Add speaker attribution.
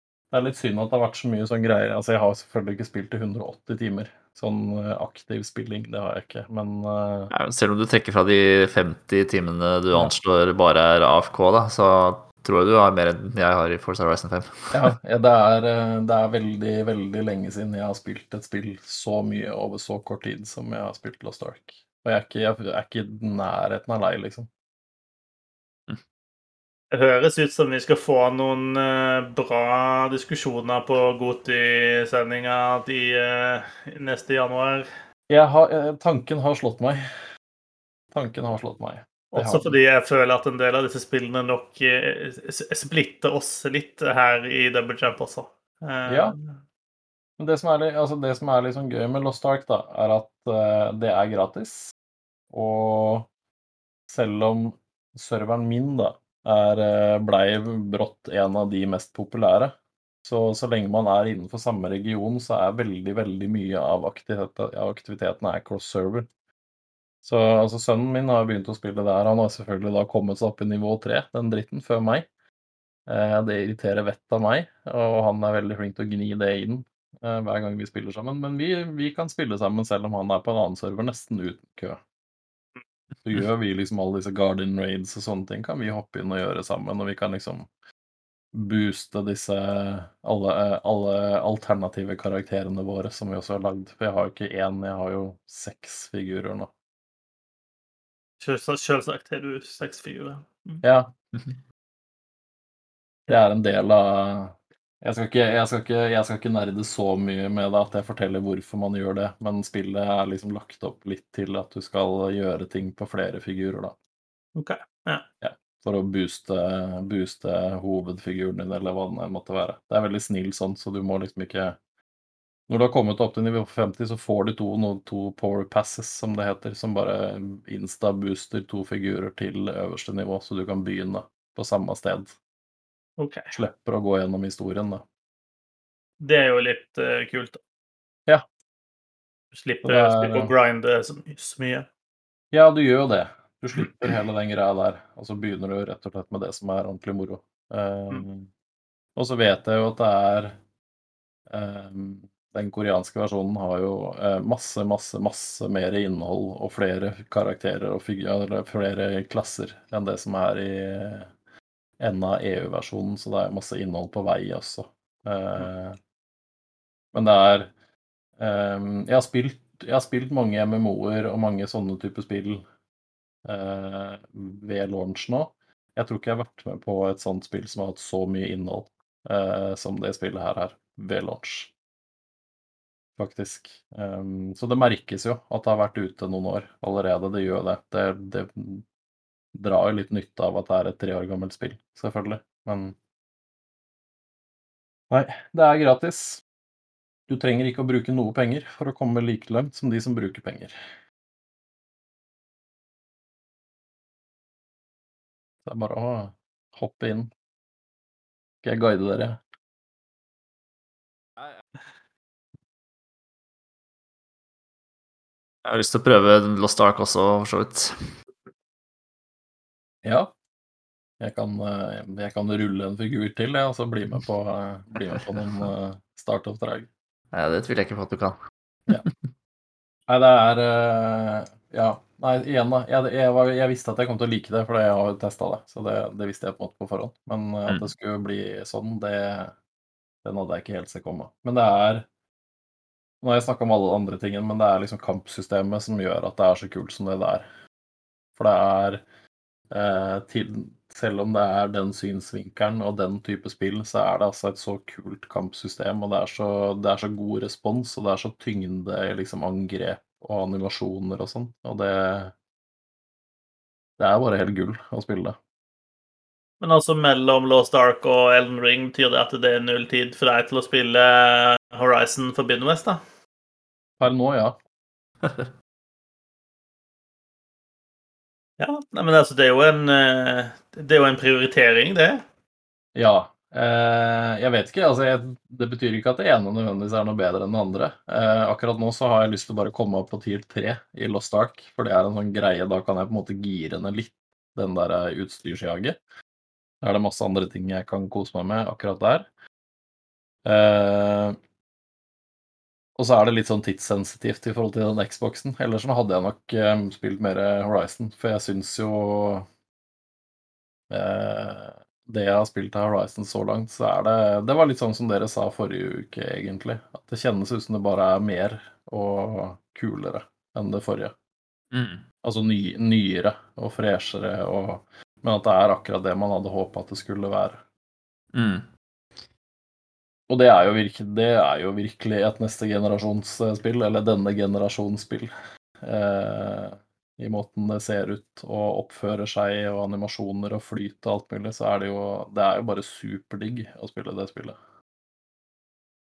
Speaker 1: Det er litt synd at det har vært så mye sånn greier. Altså, jeg har selvfølgelig ikke spilt i 180 timer. Sånn eh, aktiv spilling, det har jeg ikke. Men eh,
Speaker 2: ja, Selv om du trekker fra de 50 timene du anslår bare er AFK, da, så tror jeg du har mer enn jeg har i Force Horizon 5.
Speaker 1: ja, det er, eh, det er veldig, veldig lenge siden jeg har spilt et spill så mye over så kort tid som jeg har spilt Lost Ark. Og jeg er ikke, jeg er ikke i nærheten av lei, liksom.
Speaker 3: Høres ut som vi skal få noen eh, bra diskusjoner på Goti-sendinga i eh, neste januar.
Speaker 1: Har, eh, tanken har slått meg. Tanken har slått meg. Det
Speaker 3: Også fordi jeg føler at en del av disse spillene nok splitter oss litt her i Double Jump også.
Speaker 1: Ja. Men det som er, altså det som er liksom gøy med Lost Ark, da, er at det er gratis. Og selv om serveren min da er, eh, blei brått en av de mest populære, så så lenge man er innenfor samme region, så er veldig, veldig mye av aktivitet, aktiviteten er cross-server. Så altså, sønnen min har begynt å spille der. Han har selvfølgelig da kommet seg opp i nivå tre, den dritten, før meg. Eh, Det irriterer vettet av meg, og han er veldig flink til å gni det inn eh, hver gang vi spiller sammen. Men vi, vi kan spille sammen selv om han er på en annen server, nesten uten kø. Så gjør vi liksom alle disse garden Raids og sånne ting, kan vi hoppe inn og gjøre sammen. Og vi kan liksom booste disse alle, eh, alle alternative karakterene våre som vi også har lagd. For jeg har jo ikke én, jeg har jo seks figurer nå.
Speaker 3: Selvsagt, selvsagt har du seks figurer. Mm.
Speaker 1: Ja. Det er en del av jeg skal, ikke, jeg, skal ikke, jeg skal ikke nerde så mye med det at jeg forteller hvorfor man gjør det, men spillet er liksom lagt opp litt til at du skal gjøre ting på flere figurer, da.
Speaker 3: OK. ja.
Speaker 1: For å booste, booste hovedfiguren din, eller hva det måtte være. Det er veldig snill sånn, så du må liksom ikke Når du har kommet opp til nivå 50, så får du to, to power passes, som det heter, som bare insta-booster to figurer til øverste nivå, så du kan begynne på samme sted.
Speaker 3: Ok.
Speaker 1: Slipper å gå gjennom historien, da.
Speaker 3: Det er jo litt uh, kult. da.
Speaker 1: Ja.
Speaker 3: Du slipper,
Speaker 1: er-
Speaker 3: slipper å grinde så, så mye.
Speaker 1: Ja, du gjør jo det. Du slipper hele den greia der, og så begynner du rett og slett med det som er ordentlig moro. Um, Og så vet jeg jo at det er um, Den koreanske versjonen har jo uh, masse, masse, masse mer innhold og flere karakterer og figurer, flere klasser enn det som er i enda EU-versjonen, så det er masse innhold på vei også. Eh, men det er um, jeg, har spilt, jeg har spilt mange MMO-er og mange sånne typer spill eh, ved launch nå. Jeg tror ikke jeg har vært med på et sånt spill som har hatt så mye innhold eh, som det spillet her er ved launch. Faktisk. Um, så det merkes jo at det har vært ute noen år allerede. Det gjør det. Det, det drar jo litt nytte av at det er et tre år gammelt spill, selvfølgelig. Men Nei, det er gratis. Du trenger ikke å bruke noe penger for å komme like langt som de som bruker penger. Det er bare å hoppe inn. Skal jeg guide dere?
Speaker 2: Jeg har lyst til å prøve Lost Ark også, for så vidt.
Speaker 1: Ja. Jeg kan, eh, jeg kan rulle en figur til, jeg, og så bli med på, eh, bli med på noen eh, startoppdrag.
Speaker 2: Nei, det tviler jeg ikke på at du kan.
Speaker 1: Nei, det er Ja. Nei, igjen, da. Jeg, jeg, jeg visste at jeg kom til å like det, for jeg har jo testa det. Så det, det visste jeg på en måte på forhånd. Men at
Speaker 2: Mm.
Speaker 1: det skulle bli sånn, det den hadde jeg ikke helt sett komme. Men det er Nå har jeg snakka om alle andre tingene, men det er liksom kampsystemet som gjør at det er så kult som det det er. For det er til, selv om det er den synsvinkelen og den type spill, så er det altså et så kult kampsystem, og det er så, det er så god respons, og det er så tyngde i liksom angrep og animasjoner og sånn. Og det Det er bare helt gull å spille det.
Speaker 3: Men altså mellom Lost Ark og Elden Ring betyr det at det er null tid for deg til å spille Horizon Forbidden West, da?
Speaker 1: Per nå, ja.
Speaker 3: Ja, nei, men altså, det er jo en eh, Det er jo en prioritering, det.
Speaker 1: Ja. Eh, jeg vet ikke. altså jeg, Det betyr ikke at det ene nødvendigvis er noe bedre enn det andre. Eh, akkurat nå så har jeg lyst til å bare komme opp på tier 3 i Lost Ark, for det er en sånn greie. Da kan jeg på en måte gire ned litt den der eh, utstyrsjaget. Da er det masse andre ting jeg kan kose meg med akkurat der. Eh, og så er det litt sånn tidssensitivt i forhold til den Xboxen. Ellers så hadde jeg nok um, spilt mer Horizon, for jeg syns jo eh, Det jeg har spilt av Horizon så langt, så er det Det var litt sånn som dere sa forrige uke, egentlig. At det kjennes ut som det bare er mer og kulere enn det forrige.
Speaker 2: Mm.
Speaker 1: Altså ny, nyere og freshere, og, men at det er akkurat det man hadde håpa at det skulle være.
Speaker 2: Mm.
Speaker 1: Og det er, virkelig, det er jo virkelig et neste generasjons eh, spill, eller denne generasjons spill. Eh, I måten det ser ut og oppfører seg, og animasjoner og flyt og alt mulig, så er det jo Det er jo bare superdigg å spille det spillet.